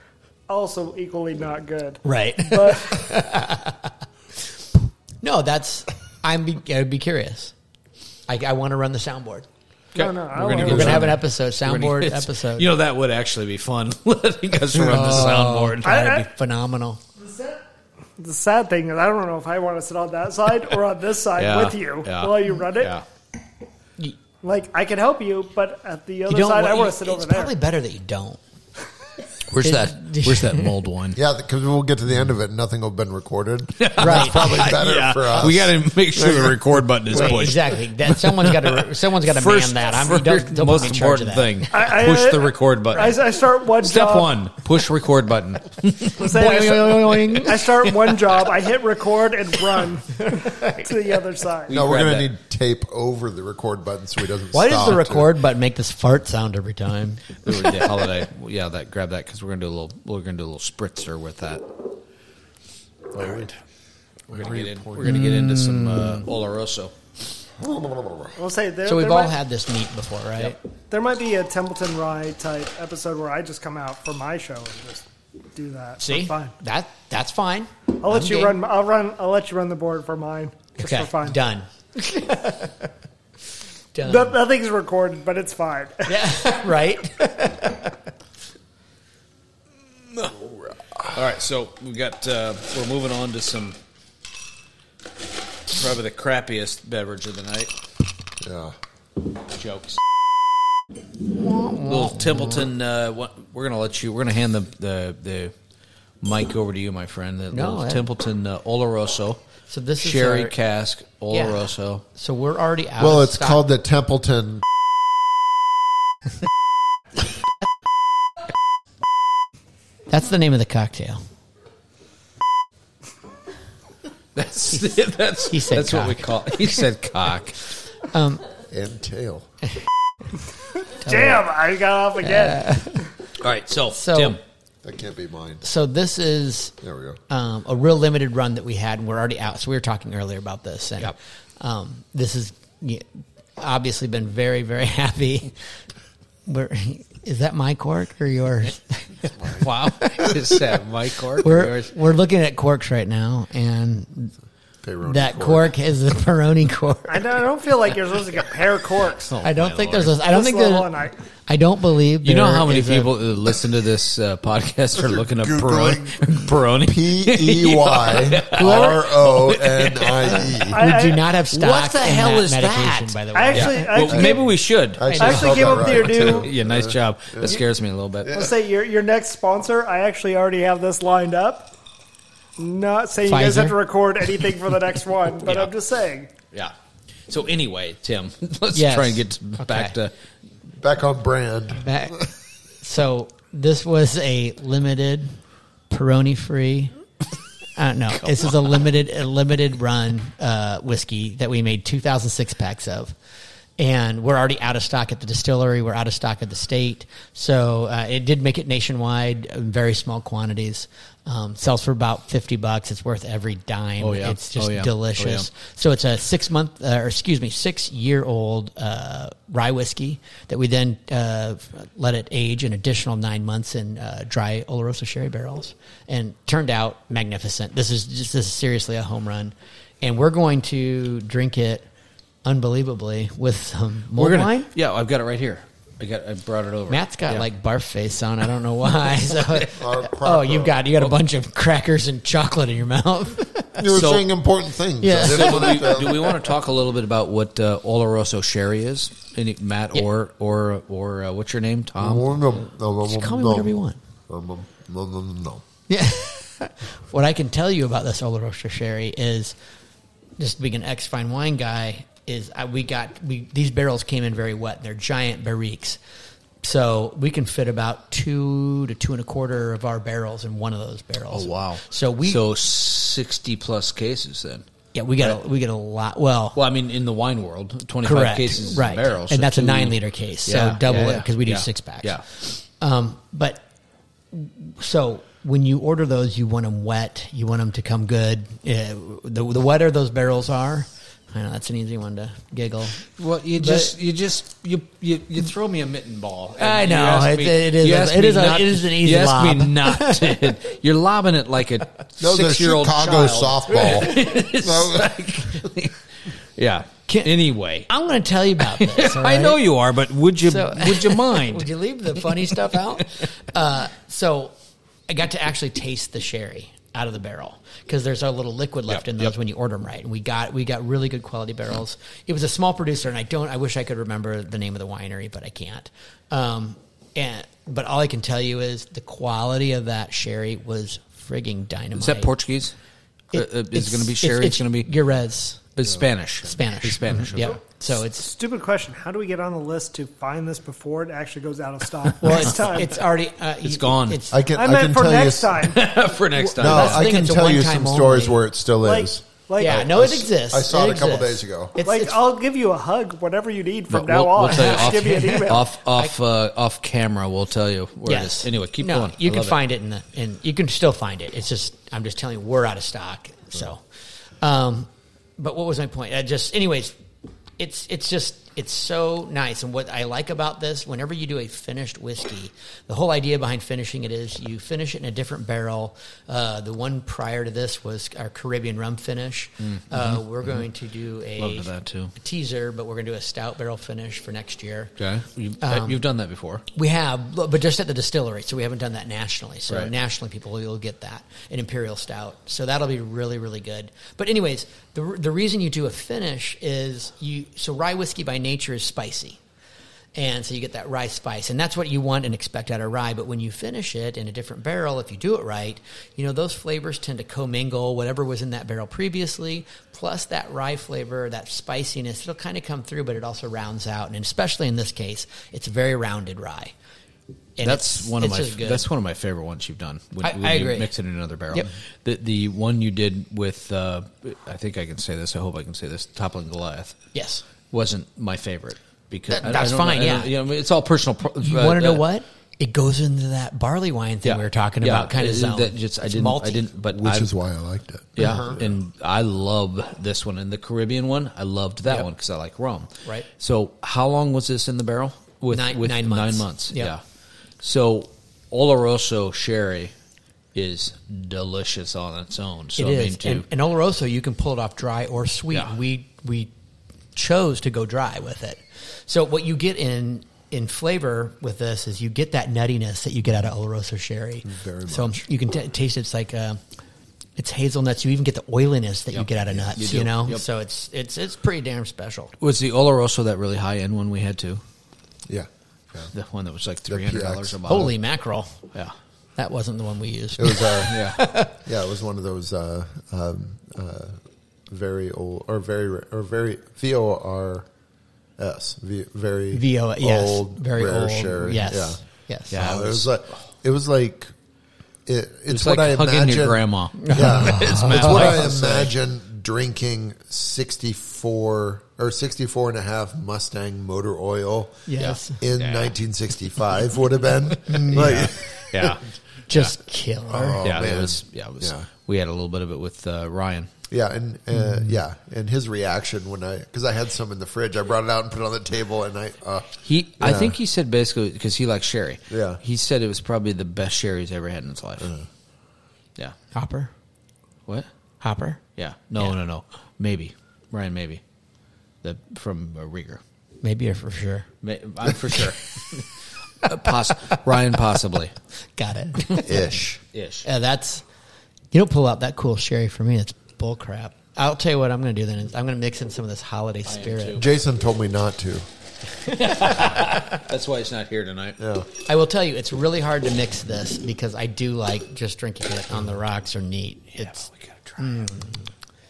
Also, equally not good. Right. no, that's. I'm be, I'd be curious. I, I want to run the soundboard. No, no, I We're gonna don't do We're wanna- gonna have an episode We're gonna- soundboard episode. You know that would actually be fun. Letting us run the soundboard. I- That'd be phenomenal. The sad thing is, I don't know if I want to sit on that side or on this side Yeah, with you yeah, while you run it. yeah. Like I can help you, but at the You other don't. side, I want- want to sit it's over there. probably better that you don't. Where's It- that? Where's that mold one? yeah, because we'll get to the end of it. and Nothing will have been recorded. Right. Probably better Yeah, for us. we got to make sure the record button is Right, pushed. exactly. That someone's got to. Someone's got to man that. I'm first, don't, don't put me most in charge of that. important thing. I- I- push the record button. I, I start one Step job. one: push record button. Let's say I, start, I start one job. I hit record and run to the other side. no, we're grab going that. to need tape over the record button so he doesn't. Why does stop the to- record button make this fart sound every time? yeah, holiday. Yeah, that grab that because we're gonna do a little. We're gonna do a little spritzer with that. All right. We're gonna get in. We're gonna get into some uh, Oloroso. We'll say there, So we've there all might, had this meat before, right? there might be a Templeton Rye type episode where I just come out for my show and just do that. See, for fun. that that's fine. I'll let I'm you game. run. I'll run. I'll let you run the board for mine. Just Okay, for fun. done. done. No- nothing's recorded, but it's fine. Yeah, right. All right, so we got. Uh, we're moving on to some. Probably the crappiest beverage of the night. Yeah. jokes. Little Templeton, uh, what, we're gonna let you. We're gonna hand the the, the mic over to you, my friend. The No, little I- Templeton uh, Oloroso. So this is sherry our- cask Yeah. Oloroso. So we're already out. Well, of it's stock. called the Templeton. That's the name of the cocktail. That's that's he said that's what we call. He said cock. Um, and tail. Damn, I got off again. All right, so, So- Tim, That can't be mine. so this is There we go. um, a real limited run that we had, and we're already out. So we were talking earlier about this, and Yep. um, this has yeah, obviously been very, very happy. We're, is that my cork or yours? wow, is that my cork? We're Yours? we're looking at corks right now, and Pepperoni that cork. cork is the Peroni cork. I don't, I don't feel like you're supposed to compare corks. I don't Oh, my think Lord. there's. A, I don't This think level there's. and I- I don't believe. You know there how many is a- people that listen to this uh, podcast are looking up Googling. Peroni? Peroni? P E Y R O N I E. We I- do I- not have stock. What the in hell that is medication, that? By the way, I actually, I Well, actually maybe we should. I actually give right. up their due. yeah, nice job. That scares me a little bit. Let's say your your next sponsor. I actually already have this lined up. Not saying you guys Pfizer? have to record anything for the next one, but Yeah. I'm just saying. Yeah. So anyway, Tim, let's Yes. try and get back Okay. to Back on brand. That- so this was a limited Peroni free. Uh, no, this is a limited a limited run uh, whiskey that we made 2006 packs of, and we're already out of stock at the distillery. We're out of stock at the state, so uh, it did make it nationwide, in very small quantities. Um, sells for about 50 bucks. It's worth every dime. Oh, yeah. It's just Oh, yeah. delicious. Oh, yeah. So it's a six month, uh, or excuse me, six year old uh, rye whiskey that we then uh, let it age an additional nine months in uh, dry Oloroso sherry barrels, and turned out magnificent. This is just this is seriously a home run, and we're going to drink it unbelievably with some we're mulled gonna, wine. Yeah, I've got it right here. I got. I brought it over. Matt's got like barf face on. I don't know why. So, Barf oh, proper. you've got you got a bunch of crackers and chocolate in your mouth. You were So- saying important things. Yeah. I didn't So want do, to- we, do we want to talk a little bit about what uh, Oloroso Sherry is? Any, Matt or or or uh, what's your name? Tom. No, no, no, Just call me no. whatever you want. No, no, no, no, no. Yeah. what I can tell you about this Oloroso sherry is just being an ex fine wine guy is I, we got we these barrels came in very wet. They're giant barriques. So we can fit about two to two and a quarter of our barrels in one of those barrels. So we Oh, so sixty plus cases then. yeah we got a, we get a lot. Well, Well, I mean, in the wine world, twenty five correct cases is a right barrel, so and that's two- a nine liter case. Yeah, so double yeah, it yeah, because we do yeah, six packs. Yeah, Um, but so when you order those, you want them wet. You want them to come good. Uh, the the wetter those barrels are, I know that's an easy one to giggle. Well, you But- just you just you you, you throw me a mitten ball. and I you know, ask it- it is you a- ask it me is a- it is an easy You ask me lob. not to. You're lobbing it like a That was a six year old Chicago child. softball. It's like- yeah. Can- anyway, I'm going to tell you about this. all I know right? you are, but would you So- would you mind? Would you leave the funny stuff out? Uh, so I got to actually taste the sherry out of the barrel because there's a little liquid left Yep, in those yep. when you order them right. And we got we got really good quality barrels. It was a small producer, and I don't. I wish I could remember the name of the winery, but I can't. Um, and but all I can tell you is the quality of that sherry was frigging dynamite. is that Portuguese? Uh, uh, It- is it going to be it's- sherry? It's, It's, going to be Jerez it's Spanish. Spanish. It's Spanish. Mhm, Yeah. okay. So it's Stupid question. How do we get on the list to find this before it actually goes out of stock well, next it's, time? it's already uh, It's gone. It's I can, I I meant can for tell you. next s- time. for next time. No, That's the I thing, can it's a tell you some one-time stories only. where it still like, is. like, yeah, no, it exists. I saw it a couple exists. days ago. It's, like it's- I'll give you a hug whenever you need from But now on. tell you Just give me an email. off, off, uh, off camera. We'll tell you where it yes. is. Anyway, keep No, going. You I can love it. find it. in the and you can still find it. It's just I'm just telling you we're out of stock. So, um, but what was my point? I just anyways, it's it's just it's so nice. And what I like about this, whenever you do a finished whiskey, the whole idea behind finishing it is you finish it in a different barrel. Uh, the one prior to this was our Caribbean rum finish. Uh, we're going to do a Mm, mm-hmm, Love that too. teaser, but we're going to do a stout barrel finish for next year. Okay, you've, Um, you've done that before. We have, but just at the distillery, so we haven't done that nationally. So Right. nationally, people will get that an imperial stout. So that'll be really, really good. But anyways, the the reason you do a finish is you so rye whiskey by nature is spicy, and so you get that rye spice, and that's what you want and expect out of rye. But when you finish it in a different barrel, if you do it right, you know those flavors tend to commingle whatever was in that barrel previously, plus that rye flavor, that spiciness. It'll kind of come through, but it also rounds out, and especially in this case, it's very rounded rye. And that's it's- one of it's my just good. that's one of my favorite ones you've done. When, I- when I you agree. Mix it in another barrel. Yep. The the one you did with uh, I think I can say this. I hope I can say this. Toppling Goliath yes. wasn't my favorite because That- I- I that's don't know- fine, I don't- yeah. you know, I mean, it's all personal. uh, Pro- You want to know what? It goes into that barley wine thing we were talking about, kind of zone. That just I It's didn't. I malty. didn't. But Which I- is why I liked it. Yeah, Uh-huh. and I love this one and the Caribbean one. I loved that one because I like rum. Right. So, how long was this in the barrel? With Nine- with nine months. Yep. Yeah. So, Oloroso sherry is delicious on its own. So It I is, mean, to- And, and Oloroso, you can pull it off dry or sweet. Yeah. We we chose to go dry with it. So what you get in in flavor with this is you get that nuttiness that you get out of Oloroso sherry. Very so much. you can t- taste it's like uh, it's hazelnuts. You even get the oiliness that you Yep. get out of You nuts. do. You, know, Yep. so it's it's it's pretty damn special. was the Oloroso that really high end one we had too? Yeah. Yeah. The one that was like three hundred dollars a PX. bottle. Holy mackerel! yeah, That wasn't the one we used. It was uh, yeah. Yeah, it was one of those uh, um, uh, very old or very or very V O R S V very V O yes, old very rare old. sherry. Yes, yes. Yeah. yeah. Oh, it was like it was like it, it's It's what like I hugging imagine. your grandma. Yeah, it's, Matt what I Lyons. imagine drinking 64 or 64 and a half Mustang motor oil Yes. in 1965 would have been like Oh, Yeah, just killer. Oh, yeah. It man. was. Yeah, it was. Yeah. We had a little bit of it with uh, Ryan. Yeah, and uh, yeah, and his reaction when I because I had some in the fridge, I brought it out and put it on the table, and I uh, He, I Yeah. think he said basically because he likes sherry. Yeah. Uh-huh. he said it was probably the best sherry he's ever had in his life. Yeah. Hopper, What? Hopper. Yeah. No, no, no. Maybe Ryan. Maybe the from uh, Rieger. Maybe or for sure. Ma- I'm for sure. Uh, Poss- Ryan, possibly Got it. ish. ish. yeah, that's you don't pull out that cool sherry for me. That's bull crap. I'll tell you what I'm going to do then. is I'm going to mix in some of this holiday spirit. Jason told me not to. That's why he's not here tonight. I will tell you, it's really hard to mix this because I do like just drinking it on the rocks or neat. It's mm. We gotta try.